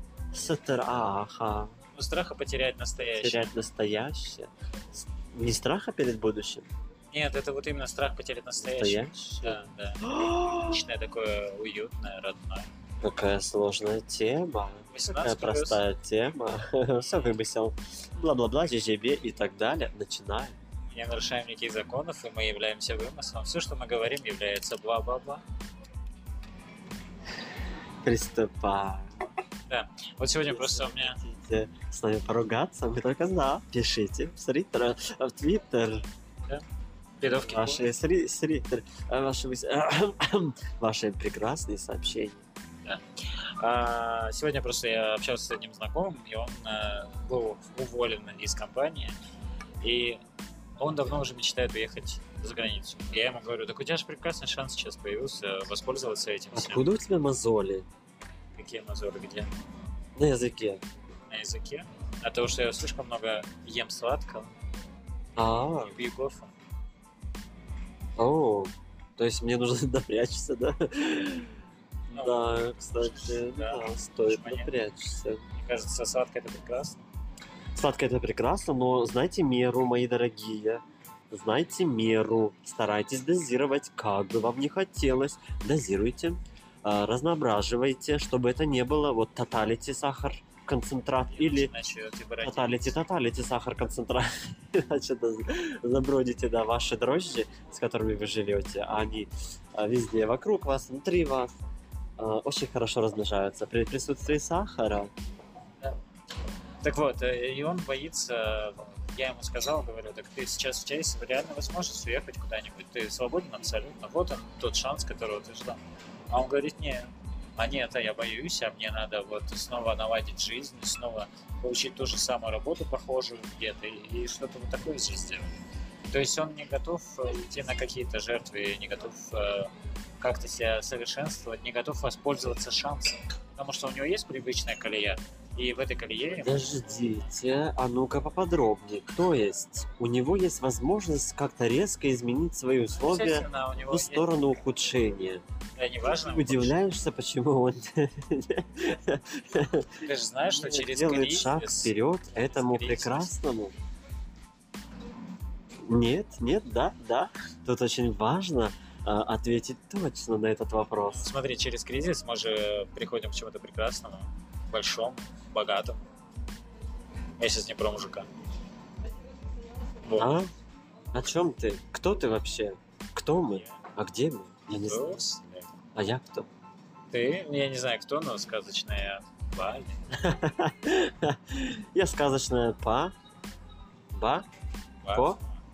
Страха. Ну, страха потерять настоящий. Терять настоящее. С- Не страха перед будущим, а Нет, это вот именно страх потерять настоящий. настоящее. Да, да. Личное такое уютное, родное. Какая сложная тема. Какая 18 плюс. простая тема. Все вымысел. Бла-бла-бла, жжебе и так далее. Начинаем. Мы не нарушаем никаких законов, и мы являемся вымыслом. Все, что мы говорим, является бла-бла-бла. Приступаем. Вот сегодня Если просто у меня... хотите с нами поругаться, мы только за. Пишите в Сриттер, в Твиттер, Бедовки. ваши сри, сриттер, э, ваши, выс- ваши прекрасные сообщения. А, сегодня просто я общался с одним знакомым, и он э, был уволен из компании, и он давно уже мечтает уехать за границу. Я ему говорю, так у тебя же прекрасный шанс сейчас появился воспользоваться этим всем. Откуда у тебя мозоли Какие мозоли где? на языке? На языке. От того, что я слишком много ем сладкого А, и пью кофе. о, то есть мне нужно напрячься, да? Ну, Да, кстати, да. да, стоит Понятно. напрячься. Мне кажется, сладкое это прекрасно. Сладкое это прекрасно, но знайте меру, мои дорогие. Знайте меру. Старайтесь дозировать, как бы вам не хотелось. Дозируйте, а, разноображивайте, чтобы это не было вот тоталити сахар концентрат или Иначе ты бы родил. тоталити, тоталити сахар концентрат. Иначе да, забродите, да, ваши дрожжи, с которыми вы живете, а они а, везде вокруг вас, внутри вас. а, Очень хорошо размножаются при присутствии сахара. Так вот, э, и он боится, ну, я ему сказал, говорю, так ты сейчас у тебя есть реально возможность уехать куда-нибудь, ты свободен абсолютно, вот он, тот шанс, которого ты ждал. А он говорит, не, а нет, а я боюсь, а мне надо вот снова наладить жизнь, снова получить ту же самую работу похожую где-то и, и что-то вот такое здесь сделать. То есть он не готов э, идти на какие-то жертвы, не готов э, как-то себя совершенствовать, не готов воспользоваться шансом, потому что у него есть привычная колея, и в этой колее ему Подождите, а ну-ка поподробнее. То есть, у него есть возможность как-то резко изменить свои условия Естественно, у него в сторону ухудшения. есть- Да, неважно. Ты удивляешься, почему он Ты же знаешь, что не через делает кризис... шаг вперед этому кризис. прекрасному. Нет, нет, да, да. Тут очень важно а, ответить точно на этот вопрос. Смотри, через кризис мы же приходим к чему-то прекрасному, большому, богатому. Я сейчас не про мужика. Вот. А? О чем ты? Кто ты вообще? Кто мы? Я- А где мы? Я не знаю. Взрослый. А я кто? Ты, я не знаю кто, но сказочная Бали. Я сказочная па. Ба? По?